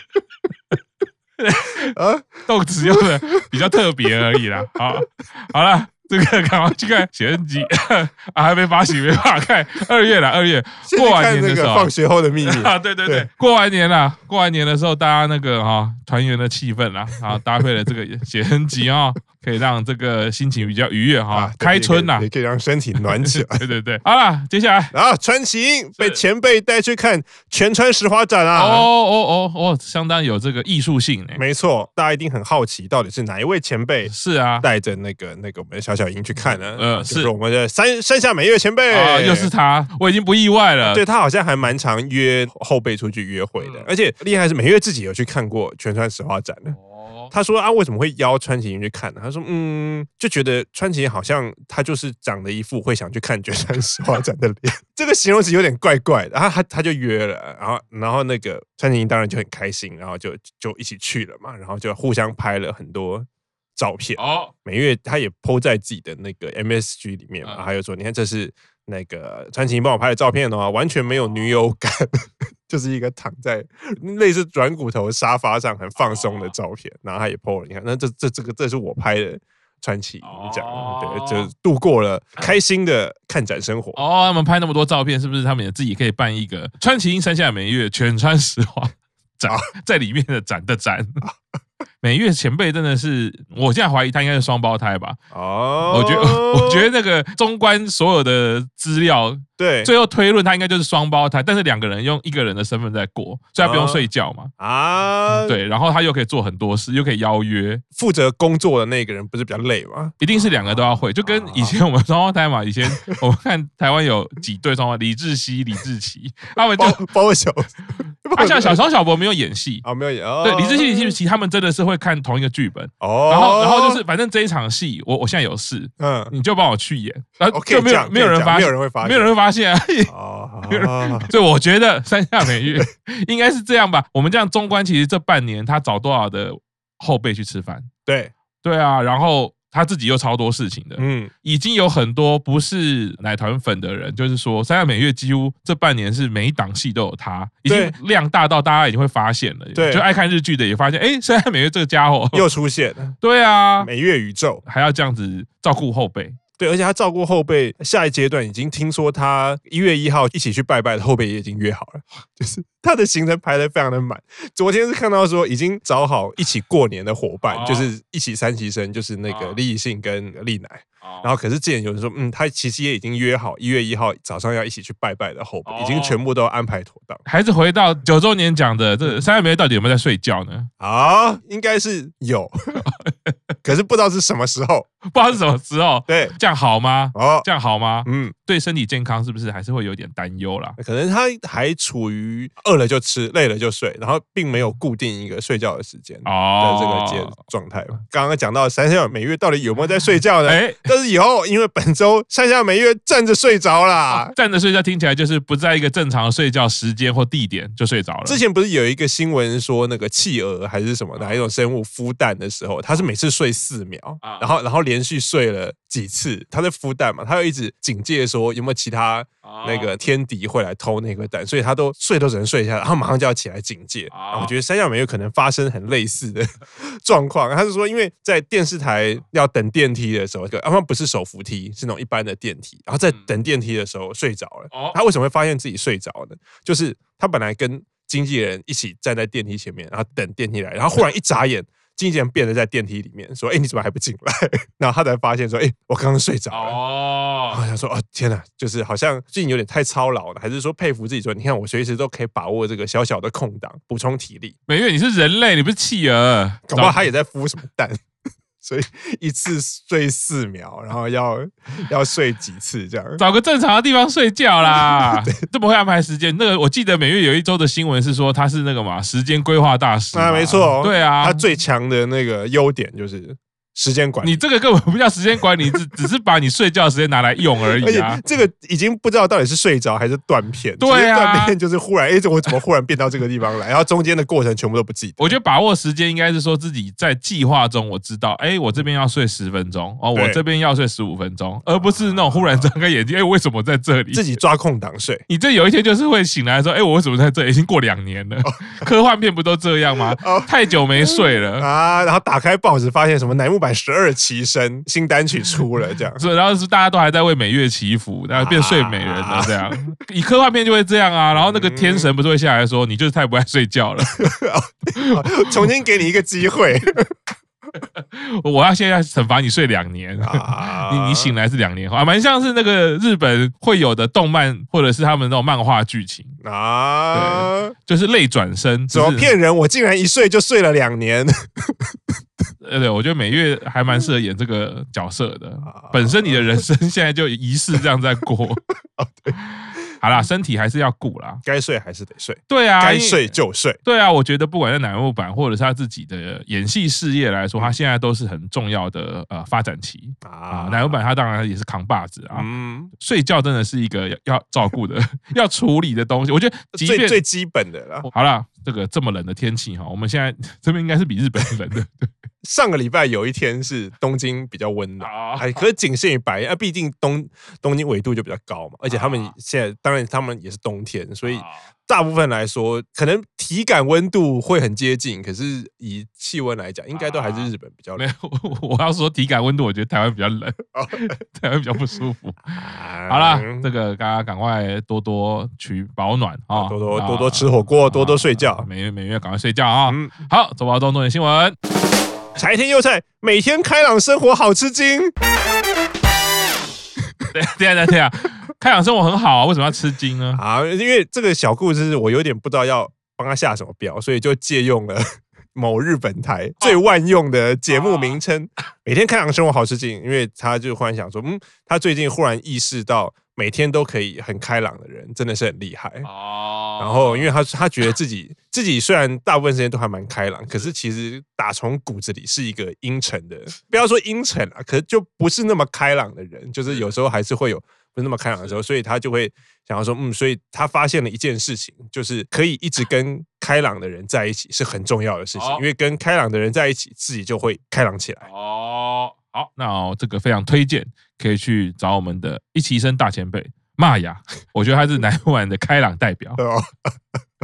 啊，动词用的比较特别而已啦。好，好了。这个赶快去看《写真集》 啊，还没发行，没办法看。二月啦，二月先去过完看年那的时个候，放学后的 秘密。啊，对对对对，过完年啦，过完年的时候，大家那个哈、团圆的气氛啦，啊，搭配了这个写真集啊、可以让这个心情比较愉悦哈、啊，对开春呐、也可以也可以让身体暖起 来。对对对，好啦，接下来。然后川崎英被前辈带去看全川石花展哦啊，哦哦哦，相当有这个艺术性呢、没错，大家一定很好奇，到底是哪一位前辈是啊，带着那个那个我们的小小英去看呢？呃就是我们的山山下美月前辈啊，又是他，我已经不意外了。对他好像还蛮常约后辈出去约会嗯的，而且厉害是美月自己有去看过全川石花展的。哦，他说啊，为什么会邀川崎英去看呢？他说，嗯，就觉得川崎英好像他就是长得一副会想去看绝山石化展的脸， 这个形容词有点怪怪的。然后他他就约了，然后然后那个川崎英当然就很开心，然后就就一起去了嘛，然后就互相拍了很多照片。哦，每月他也 PO 在自己的那个 MSG 里面嘛，嗯还有说，你看这是那个川崎帮我拍的照片哦，完全没有女友感， 就是一个躺在类似软骨头沙发上很放松哦的照片，然后他也 PO 了，你看，那这这这个这是我拍的。川崎这样，哦对，就度过了开心的看展生活。哦，他们拍那么多照片，是不是他们也自己可以办一个川崎英山下美月全川石花啊展，在里面的展的展？美月前辈真的是，我现在怀疑他应该是双胞胎吧？哦我觉得，我觉得那个中观所有的资料，对最后推论他应该就是双胞胎，但是两个人用一个人的身份在过，所以他不用哦睡觉嘛。啊，，嗯对，然后他又可以做很多事，又可以邀约，负责工作的那个人不是比较累吗？一定是两个都要会，就跟以前我们双胞胎嘛，以前 我们看台湾有几对双胞，李志熙、李志 奇，他们就包包小，啊，像小小小博没有演戏，啊没有演，哦对，李志熙、李志奇他们真的是会看同一个剧本，哦，然后然后就是反正这一场戏，我我现在有 事，嗯，你就帮我去演， 然后哦可以就没这有样没有可以人这样发没现有。人会发现，没有人会发现啊！ 哦没有啊所以我觉得山下美月应该是这样吧。我们这样中观，其实这半年他找多少的后辈去吃饭？ 对，对啊，然后他自己又超多事情的，嗯，已经有很多不是奶团粉的人，就是说山下美月几乎这半年是每一档戏都有他，已经量大到大家已经会发现了。对就爱看日剧的也发现，哎，山下美月这个家伙，又出现了对啊，美月宇宙，还要这样子照顾后辈。对，而且他照顾后辈，下一阶段已经听说他一月一号一起去拜拜的后辈也已经约好了， 就是他的行程排得非常的满。昨天是看到说已经找好一起过年的伙伴，哦就是一起三级生，就是那个哦李以信跟丽乃。然然后可是之前有人说，嗯，他其实也已经约好一月一号早上要一起去拜拜的后辈，已经哦全部都安排妥当。还是回到九周年讲的，嗯这山下美月到底有没有在睡觉呢？ 啊，应该是有，可是不知道是什么时候。不知道是什么时候。对，这样好吗？哦，这样啊好吗？嗯，对身体健康是不是还是会有点担忧啦？可能他还处于饿了就吃，累了就睡，然后并没有固定一个睡觉的时间的这个哦，阶状态吧。刚刚讲到山下美月到底有没有在睡觉呢？哎，但是以后因为本周山下美月站着睡着啦。站着睡觉听起来就是不在一个正常的睡觉时间或地点就睡着了。之前不是有一个新闻说，那个企鹅还是什么哪一种生物孵蛋的时候，它是每次睡四秒啊，然后然后连续睡了几次，它在孵蛋嘛，它又一直警戒说有没有其他啊那个天敌会来偷那个蛋，所以他都睡都只能睡一下，然后马上就要起来警戒。哦然后我觉得山下美有可能发生很类似的 状况。他是说，因为在电视台要等电梯的时候，他们不是手扶梯，是那种一般的电梯，然后在等电梯的时候睡着了哦。他为什么会发现自己睡着呢？就是他本来跟经纪人一起站在电梯前面，然后等电梯来，然后忽然一眨眼。经纪人变得在电梯里面说：“哎、你怎么还不进来？” 然后他才发现说：“哎、我刚刚睡着了。”然后哦，想说，哦，天哪，就是好像最近有点太操劳了，还是说佩服自己说，你看我随时都可以把握这个小小的空档，补充体力。美月你是人类，你不是企鹅，搞不好他也在孵什么蛋， 所以一次睡四秒，然后要要睡几次这样。找个正常的地方睡觉 啦。这么会安排时间？那个我记得美月有一周的新闻是说他是那个嘛时间规划大师嘛啊，没错，对啊，他最强的那个优点就是时间管理。你这个根本不叫时间管理，只 只是把你睡觉的时间拿来用而而已啊且。这个已经不知道到底是睡着还是断片，对啊就是断片就是忽然，哎，这我怎么忽然变到这个地方 来？然后中间的过程全部都不记得。我觉得把握时间应该是说自己在计划中，我知道，哎，我这边要睡十分钟，哦，对我这边要睡十五分钟，而不是那种忽然睁开眼睛，哎，为什么在这里？自己抓空档睡，你这有一天就是会醒来说，哎，我为什么在这里？已经过两年了，科幻片不都这样吗哦？太久没睡了。啊，然后打开报纸，发现什么乃木坂十二期生新单曲出了，这样 是，然后是大家都还在为美月祈福，然后变睡美人了啊嗯这样。以科幻片就会这样啊，然后那个天神不是会下来说，你就是太不爱睡觉了，重新给你一个机会我要现在惩罚你睡两年。啊！你你醒来是两年后啊，蛮像是那个日本会有的动漫或者是他们那种漫画剧情，啊？就是类转身，怎么就是骗人？我竟然一睡就睡了两年 呃，对，我觉得美月还蛮适合演这个角色的啊。本身你的人生 现在就仪式这样在 过。哦好啦，身体还是要顾啦。该睡还是得睡，对啊，该因为睡就睡。对啊，我觉得不管在乃木坂或者是他自己的演戏事业来嗯说，他现在都是很重要的呃发展期啊。乃木坂他当然也是扛把子啊，嗯，睡觉真的是一个要要照顾的、 要处理的东西。我觉得，即最便最基本的啦。好啦，这个这么冷的天气哈，我们现在这边应该是比日本冷 的上个礼拜有一天是东京比较温暖，啊。哎，可是仅限于白天啊，毕竟东东京纬度就比较高嘛，而且他们啊现在当然他们也是冬天，所以啊大部分来说，可能体感温度会很接近，可是以气温来讲，应该都还是日本比 较啊没冷有， 我我要说体感温度，我觉得台湾比较冷 哦，台湾比较不舒 服。啊。好啦，这个大家赶快多多取保暖啊，多多啊多多吃火锅，多多睡啊觉。每月每月赶快睡觉啊嗯。好，走吧，动动点新闻。 柴天佑菜，每天开朗生活好吃惊。对对对对啊， 开朗生活很好啊，为什么要吃惊呢？啊，因为这个小故事我有点不知道要帮他下什么标，所以就借用了 某日本台最万用的节目名称《每天开朗生活好吃惊》，因为他就忽然想说，嗯，他最近忽然意识到，每天都可以很开朗的人真的是很厉害。哦然后，因为他他觉得自己自己虽然大部分时间都还蛮开朗，可是其实打从骨子里是一个阴沉的，不要说阴沉啊，可是就不是那么开朗的人，就是有时候还是会有不是那么开朗的时候，所以他就会想要说，嗯，所以他发现了一件事情，就是可以一直跟开朗的人在一起是很重要的事情好，因为跟开朗的人在一起，自己就会开朗起来。哦，好，那、这个非常推荐，可以去找我们的一起生大前辈玛雅， 我觉得他是南湾的开朗代 表，哦